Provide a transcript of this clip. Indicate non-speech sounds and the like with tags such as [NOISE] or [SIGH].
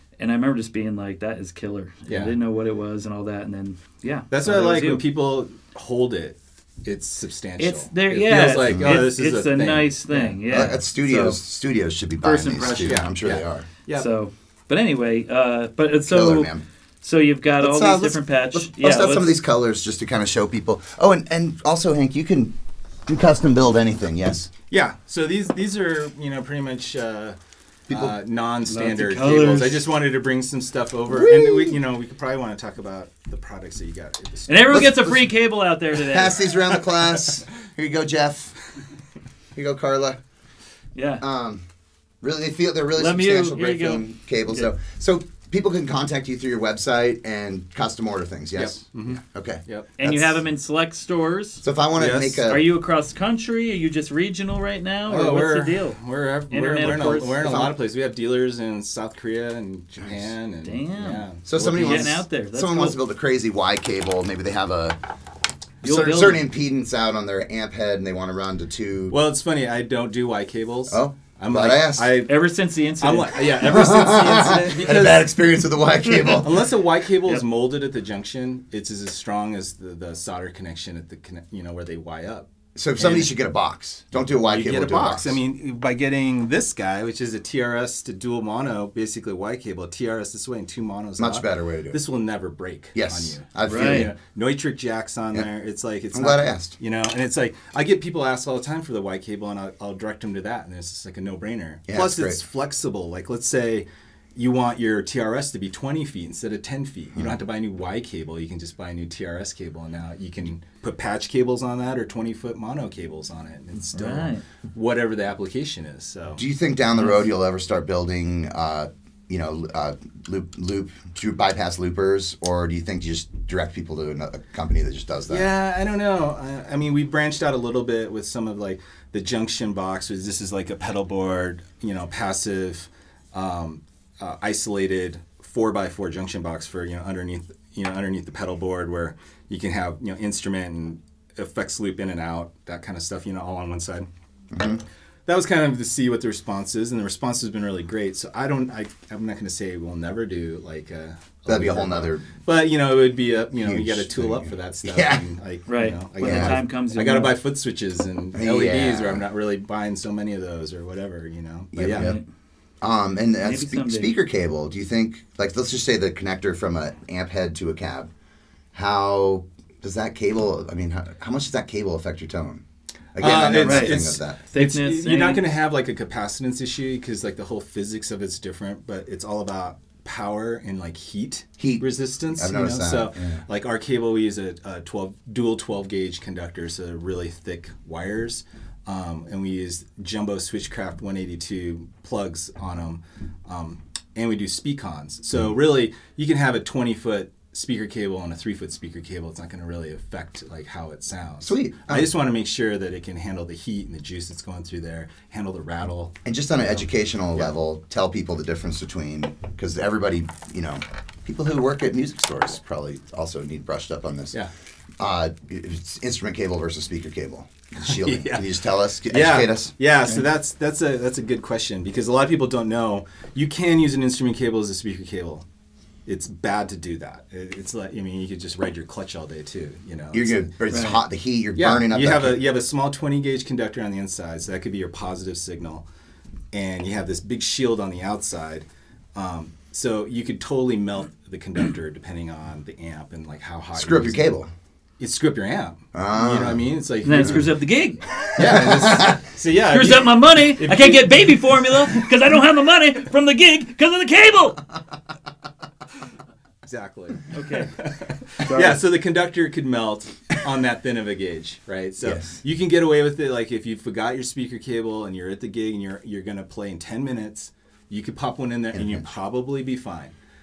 and I remember just being like, "That is killer." Yeah. I Yeah. didn't know what it was and all that, and then yeah. That's so what I that was like you. when people hold it. It's substantial. It's there. It yeah, feels like it's, oh, this is it's a, a, thing. nice thing. Yeah, Like, at Uh, studios, So, studios should be buying First these too. impression. I'm sure Yeah. they are. Yeah. so, but anyway, uh, but it's so Killer, man. so you've got all Let's, these uh, let's- different patch. Let's, yeah, let's have some of these colors just to kind of show people. Oh, and, and also Hank, you can do custom build anything. Yes. Yeah. So these these are you know pretty much uh, People- uh, non-standard Lots of cables. colors. I just wanted to bring some stuff over, and we, you know, we could probably want to talk about the products that you got. At the store. And everyone Let's- gets a free cable out there today. Pass these around the class. [LAUGHS] Here you go, Jeff. Here you go, Carla. Yeah. Um, really, they feel they're really Let me- here substantial you great go. film cables. So, so people can contact you through your website and custom order things. Yes. Yeah. Okay. Yep. and you that's- have them in select stores. So if I want to Yes. make a, Are you across country? Are you just regional right now? Or Oh, what's we're, the deal? We're, ev- we're, Internet, we're of in a, course. we're in a It's lot on- of places. We have dealers in South Korea and Japan. And, Damn. Yeah. so somebody We're wants getting out there. That's someone wants to cool. build a crazy Y cable. Maybe they have a You'll certain, build certain impedance out on their amp head and they want to run to two. Well, it's funny. I don't do Y cables. Oh, I'm glad like, I asked. I, Ever since the incident. I'm like, yeah, ever [LAUGHS] since the incident. had a bad Because experience with the Y cable. unless a Y cable Yep. is molded at the junction, it's as, as strong as the, the solder connection at the, conne- you know, where they Y up. [LAUGHS] So if somebody And- should get a box. Don't do a Y You cable. get a do box. I mean, by getting this guy, which is a TRS to dual mono, basically Y cable, TRS this way and two monos. much out, better way to do it. This will never break yes, on you. I feel Right. you. Yeah, Neutrik jacks on there. It's like it's. I'm not- glad I asked. You know, and it's like I get people ask all the time for the white cable, and I'll, I'll direct them to that, and it's just like a no-brainer. Yeah, Plus, it's it's flexible. Like, let's say you want your TRS to be 20 feet instead of 10 feet. You Hmm. don't have to buy a new Y cable. You can just buy a new TRS cable, and now you can put patch cables on that or 20-foot mono cables on it, and it's still Right. whatever the application is. So. Do you think down the road you'll ever start building, uh, you know, uh, loop loop to bypass loopers, or do you think you just direct people to ano- a company that just does that? Yeah, I don't know. I, I mean, we branched out a little bit with some of like the junction box. Which this is like a pedal board, you know, passive, um, uh, isolated four by four junction box for you know underneath you know underneath the pedal board where you can have you know instrument and effects loop in and out that kind of stuff you know all on one side. Mm-hmm. That was kind of to see what the response is, and the response has been really great. So I don't, I, I'm not going to say we'll never do like a. That'd be a whole nother. But you know, it would be a you know, you Huge got to tool thing, up yeah. for that stuff. Yeah. and, like, Right. You know, I When the gotta- time comes, I you got to know. buy foot switches and LEDs, Yeah. or I'm not really buying so many of those, or whatever. You know. But Yep, yeah. yep. Um, and uh, Maybe spe- someday. speaker cable. Do you think, like, let's just say the connector from a amp head to a cab, how does that cable? I mean, how, how much does that cable affect your tone? Again, Uh, I know it's- nothing it's- of that. It's, Thickness, you're not and- going to have like a capacitance issue because like the whole physics of it's different, but it's all about power and like heat, Heat. resistance. I've you noticed know? that, So yeah. like our cable, we use a, a 12 dual 12 gauge conductor, so they're really thick wires, um, and we use jumbo Switchcraft 182 plugs on them, um, and we do speakons. So Hmm. really, you can have a 20 foot speaker cable and a three foot speaker cable. It's not going to really affect like how it sounds. Sweet. I just want to make sure that it can handle the heat and the juice that's going through there, handle the rattle. And just on an educational level, tell people the difference between because everybody, you know, people who work at music stores probably also need brushed up on this. Yeah. Uh, it's instrument cable versus speaker cable. Shielding. [LAUGHS] Yeah. Can you just tell us? Educate Yeah, us. yeah. So that's that's a that's a good question because a lot of people don't know you can use an instrument cable as a speaker cable. It's bad to do that. It- It's like I mean you could just ride your clutch all day too. You know, You're It's- good. It's hot. The heat. You're burning up. You that have a ca- you have a small 20 gauge conductor on the inside, so that could be your positive signal, and you have this big shield on the outside. Um, so you could totally melt the conductor depending on the amp and like how hot. screw up you're [LAUGHS] your using it. cable. You screw up your amp. You Ah. know what I mean? It's like and then it screws up the gig. yeah. it's- so yeah, Screws you- up my [LAUGHS] money. I can't get baby formula because I don't have my money from the gig because of the [LAUGHS] cable. exactly. Okay. Yeah, so the conductor could melt on that thin of a gauge, right? So Yes. you can get away with it like if you forgot your speaker cable and you're at the gig and you're you're gonna play in ten minutes, you could pop one in there and you'll probably be fine.